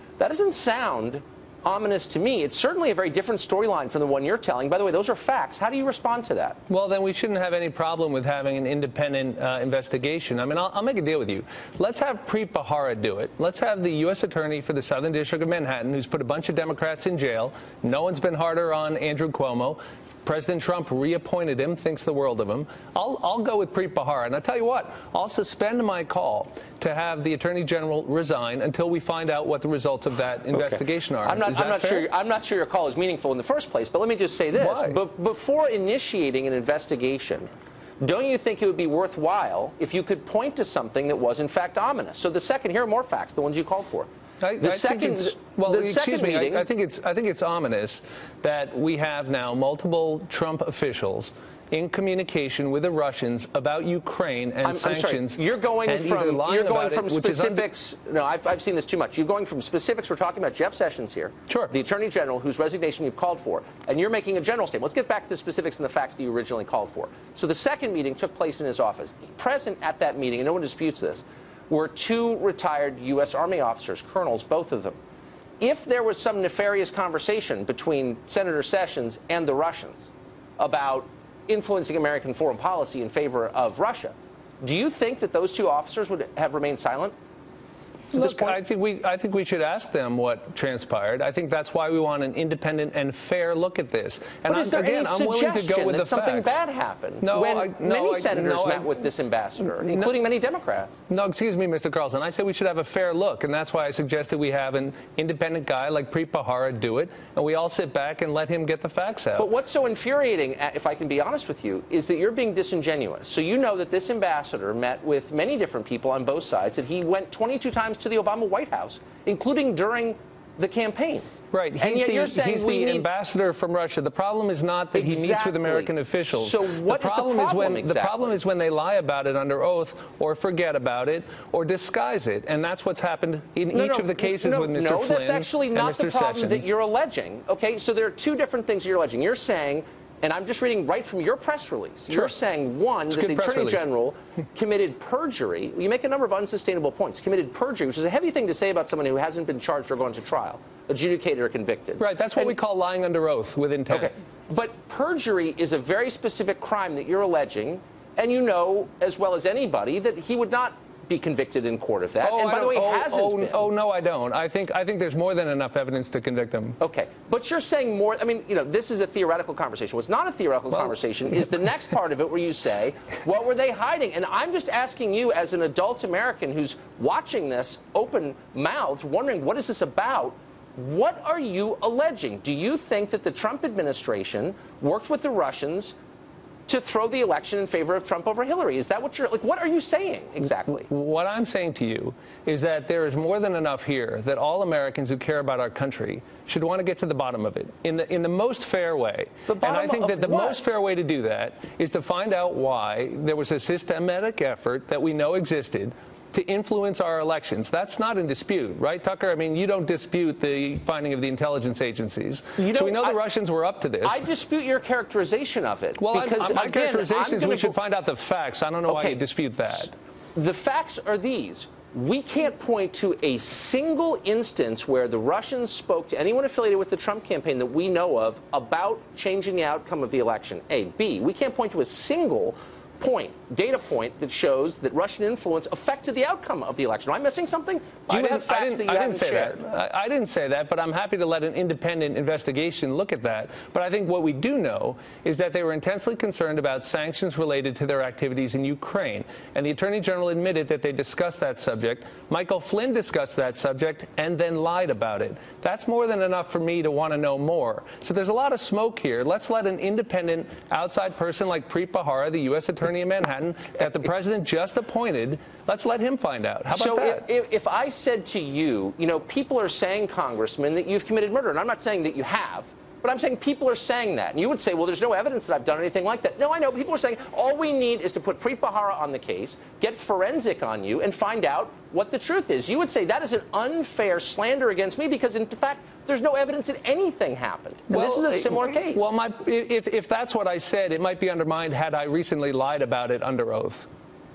That doesn't sound ominous to me. It's certainly a very different storyline from the one you're telling. By the way, those are facts. How do you respond to that? Well, then we shouldn't have any problem with having an independent uh, investigation. I mean, I'll, I'll, make a deal with you. Let's have Preet Bharara do it. Let's have the U.S. Attorney for the Southern District of Manhattan, who's put a bunch of Democrats in jail. No one's been harder on Andrew Cuomo. President Trump reappointed him, thinks the world of him. I'll, I'll go with Preet Bharara. And I'll tell you what, I'll suspend my call to have the Attorney General resign until we find out what the results of that investigation okay. are. I'm not, I'm not sure, I'm not sure your call is meaningful in the first place, but let me just say this. Why? before initiating an investigation, don't you think it would be worthwhile if you could point to something that was in fact ominous? So the second, here are more facts, the ones you called for. I, the I second, well, the excuse me. Meeting, I, I, think it's I think it's ominous that we have now multiple Trump officials in communication with the Russians about Ukraine and I'm, sanctions. I'm you're going from you're going from it, specifics. No, I've, I've seen this too much. You're going from specifics. We're talking about Jeff Sessions here, sure, the Attorney General, whose resignation you've called for, and you're making a general statement. Let's get back to the specifics and the facts that you originally called for. So the second meeting took place in his office. Present at that meeting, and no one disputes this, were two retired U.S. Army officers, colonels, both of them. If there was some nefarious conversation between Senator Sessions and the Russians about influencing American foreign policy in favor of Russia, do you think that those two officers would have remained silent? Look, I think we I think we should ask them what transpired. I think that's why we want an independent and fair look at this. And but is there again, any I'm willing to go with that the something facts. bad happened? No, when I, no, many I, senators no, met I, with this ambassador, including many Democrats. No, excuse me, Mr. Carlson. I said we should have a fair look, and that's why I suggested we have an independent guy like Preet Bharara do it, and we all sit back and let him get the facts out. But what's so infuriating, uh, if I can be honest with you, is that you're being disingenuous. So you know that this ambassador met with many different people on both sides, that he went 22 times to the Obama White House including during the campaign. Right. He's and yet the, you're saying he's the ambassador from Russia. The problem is not that exactly. he meets with American officials. So what the problem is the problem is when exactly? the problem is when they lie about it under oath or forget about it or disguise it. And that's what's happened in no, each no, of the cases no, with Mr. no, Flynn that's actually not the problem Sessions. that you're alleging. Okay, so there are two different things you're alleging. You're saying and I'm just reading right from your press release. Sure. You're saying, one, it's that the Attorney release. General committed perjury. You make a number of unsustainable points. Committed perjury, which is a heavy thing to say about someone who hasn't been charged or gone to trial, adjudicated or convicted. Right, that's what and, we call lying under oath with intent. Okay, but perjury is a very specific crime that you're alleging, and you know as well as anybody that he would not be convicted in court of that. Oh, and by the way, oh, hasn't oh, been. oh, no, I don't. I think I think there's more than enough evidence to convict him. Okay, but you're saying more. I mean, you know, this is a theoretical conversation. What's not a theoretical well, conversation is the next part of it where you say, what were they hiding? And I'm just asking you, as an adult American who's watching this open mouthed, wondering what is this about? What are you alleging? Do you think that the Trump administration worked with the Russians to throw the election in favor of Trump over Hillary. Is that what you're like? What are you saying exactly? What I'm saying to you is that there is more than enough here that all Americans who care about our country should want to get to the bottom of it in the in the most fair way. The and I think that the what? most fair way to do that is to find out why there was a systematic effort that we know existed to influence our elections. That's not in dispute, right, Tucker? I mean, you don't dispute the finding of the intelligence agencies. You so we know I, the Russians were up to this. I dispute your characterization of it. Well, because, I'm, my again, characterization is we should find out the facts. I don't know okay. why you dispute that. The facts are these. We can't point to a single instance where the Russians spoke to anyone affiliated with the Trump campaign that we know of about changing the outcome of the election. A. B. We can't point to a single point, data point that shows that Russian influence affected the outcome of the election. Am I missing something? Do you I have didn't, facts I didn't, that you I haven't didn't say shared? that. I, I, didn't say that, but I'm happy to let an independent investigation look at that. But I think what we do know is that they were intensely concerned about sanctions related to their activities in Ukraine. And the Attorney General admitted that they discussed that subject. Michael Flynn discussed that subject and then lied about it. That's more than enough for me to want to know more. So there's a lot of smoke here. Let's let an independent outside person like Preet Bharara, the U.S. Attorney in Manhattan, that the president just appointed, let's let him find out. How about so that? If, if I said to you, you know, people are saying, Congressman, that you've committed murder, and I'm not saying that you have, but I'm saying people are saying that. And you would say, well, there's no evidence that I've done anything like that. No, I know. People are saying all we need is to put Preet Bharara on the case, get forensic on you, and find out what the truth is. You would say that is an unfair slander against me because, in fact, there's no evidence that anything happened. And well, this is a similar case. Well, my, if, if that's what I said, it might be undermined had I recently lied about it under oath.